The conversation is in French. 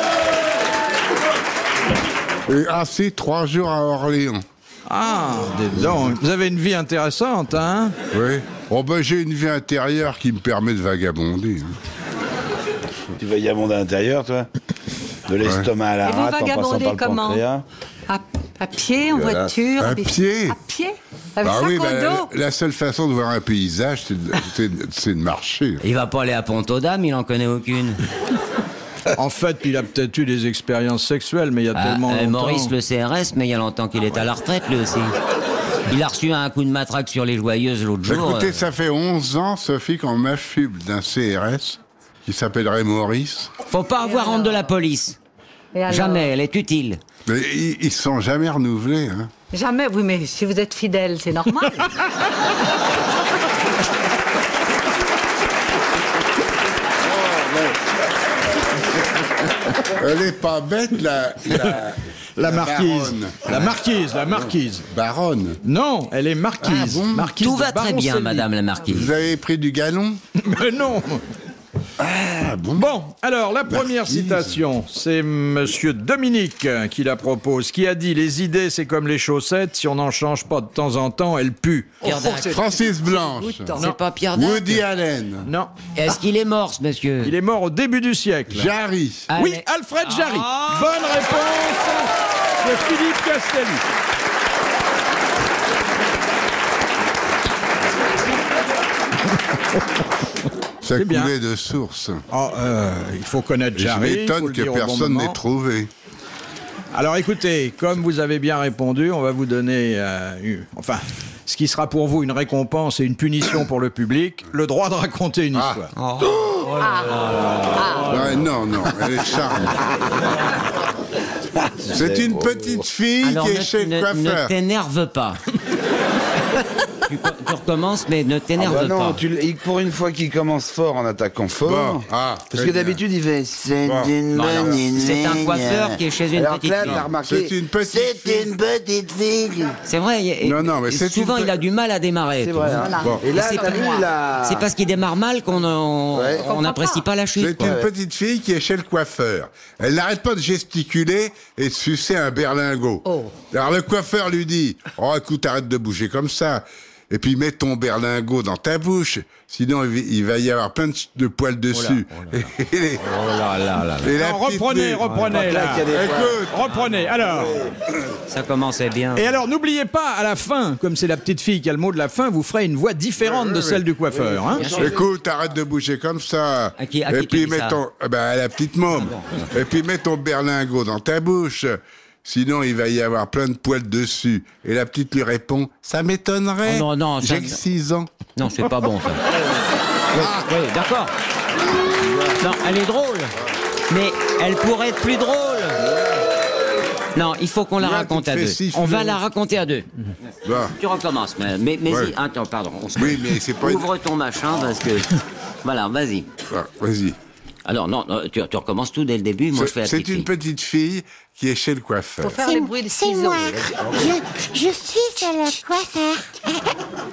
Euh, Et assez trois jours à Orléans. Ah, des dents. Vous avez une vie intéressante, hein Oui. Oh ben, j'ai une vie intérieure qui me permet de vagabonder. hein. Tu vagabondes à l'intérieur, toi De l'estomac à la Et vous rate en passant vagabondez par le comment pancréas À, à pied, en Voilà. voiture. À avec- pied À pied Avec Bah sac oui, au bah, la, dos la seule façon de voir un paysage, c'est de, c'est de- c'est de marcher. Il va pas aller à Pont-aux-Dames, il en connaît aucune. En fait, il a peut-être eu des expériences sexuelles, mais il y a Ah, tellement euh, longtemps. Maurice, le CRS, mais il y a longtemps qu'il est à la retraite, lui aussi. Il a reçu un coup de matraque sur les joyeuses l'autre jour. Bah, Écoutez, euh, ça fait 11 ans, Sophie, qu'on m'affuble d'un CRS qui s'appellerait Maurice. Faut pas avoir honte de la police. Et alors Jamais, elle est utile. Mais ils ne sont jamais renouvelés. Hein. Jamais, oui, mais si vous êtes fidèle, c'est normal. Elle est pas bête, la, la, La la marquise. baronne. La marquise, la marquise. baronne. Non, elle est marquise. Ah bon Marquise Tout de va très bien, Baroncelli. madame la Vous marquise. avez pris du galon Mais non Ah bon Bon, alors la première Marquise. citation, c'est Monsieur Dominique euh, qui la propose, qui a dit Les idées, c'est comme les chaussettes, si on n'en change pas de temps en temps, elles puent. Pierre Dac. Francis Blanche. C'est pas Pierre Dac. Woody Allen. Non, Est-ce qu'il est mort, ce monsieur il est mort au début du siècle. Jarry. Ah, Oui, mais- Alfred Jarry. Ah. Bonne réponse de Philippe Castelli. Ça c'est bien. coulait de source. Oh, euh, il faut connaître Et je Jarry. il faut m'étonne le que dire au bon personne n'ait moment. trouvé. Alors écoutez, comme vous avez bien répondu, on va vous donner, euh, une- enfin, ce qui sera pour vous une récompense et une punition pour le public, le droit de raconter une Ah. histoire. Ouais, non, non, elle est charmante. C'est une petite fille Alors qui ne, est chez ne- le ne coiffeur. t'énerve pas. tu, co- tu recommences, mais ne Ah t'énerve bah non, pas. tu l- il- pour une fois qu'il commence fort en attaquant fort. Bon, ah, parce très que bien. d'habitude, il fait. C'est Bon. une Non, non, bonne idée. c'est un coiffeur qui est chez une Alors que petite là, fille. t'as remarqué. C'est une petite C'est fille. une petite fille. C'est vrai. il- Non, non, mais il- c'est souvent, une- il a du mal à démarrer. C'est tu vrai. vois. hein. Bon. Et là, C'est t'as pas vu, moi. il Ah. a. C'est parce qu'il démarre mal qu'on euh, on- Ouais. on n'apprécie pas la chute. C'est quoi. une petite fille qui est chez le coiffeur. Elle n'arrête pas de gesticuler et de sucer un berlingot. Alors le coiffeur lui dit Oh, écoute, arrête de bouger comme ça. Et puis mets ton berlingot dans ta bouche, sinon il va- il va y avoir plein de, ch- de poils dessus. Et les- et la Non, petite reprenez, lui- reprenez, là. Ah, qu'il y a des poils. Écoute, Reprenez, alors. Ça commençait bien. Et alors, n'oubliez pas, à la fin, comme c'est la petite fille qui a le mot de la fin, vous ferez une voix différente de celle du coiffeur. hein. Bien sûr. Écoute, arrête de bouger comme ça. À qui- à et puis qui tu dis mets ça Ah ton, eh ben, à la petite môme. et puis mets ton berlingot dans ta bouche. Sinon, il va y avoir plein de poils dessus. Et la petite lui répond, ça m'étonnerait. Oh non, non, ça- J'ai que 6 ans. Non, c'est pas bon ça. Oui, oui, d'accord. Non, elle est drôle. Mais elle pourrait être plus drôle. Non, il faut qu'on Là, la tu raconte te à fais deux. siffler. On va la raconter à deux. Bah, Tu recommences, mais, mais, mais Ouais. y- ah, attends, pardon. on se- Oui, mais c'est pas une- Ouvre ton machin parce que. voilà, vas-y. bah, vas-y. Alors non, non, tu, tu recommences tout dès le début. Moi, je fais la C'est petite une fille. petite fille qui est chez le coiffeur. Faut faire les bruits de C'est ciseaux. moi. Je, je suis chez le coiffeur.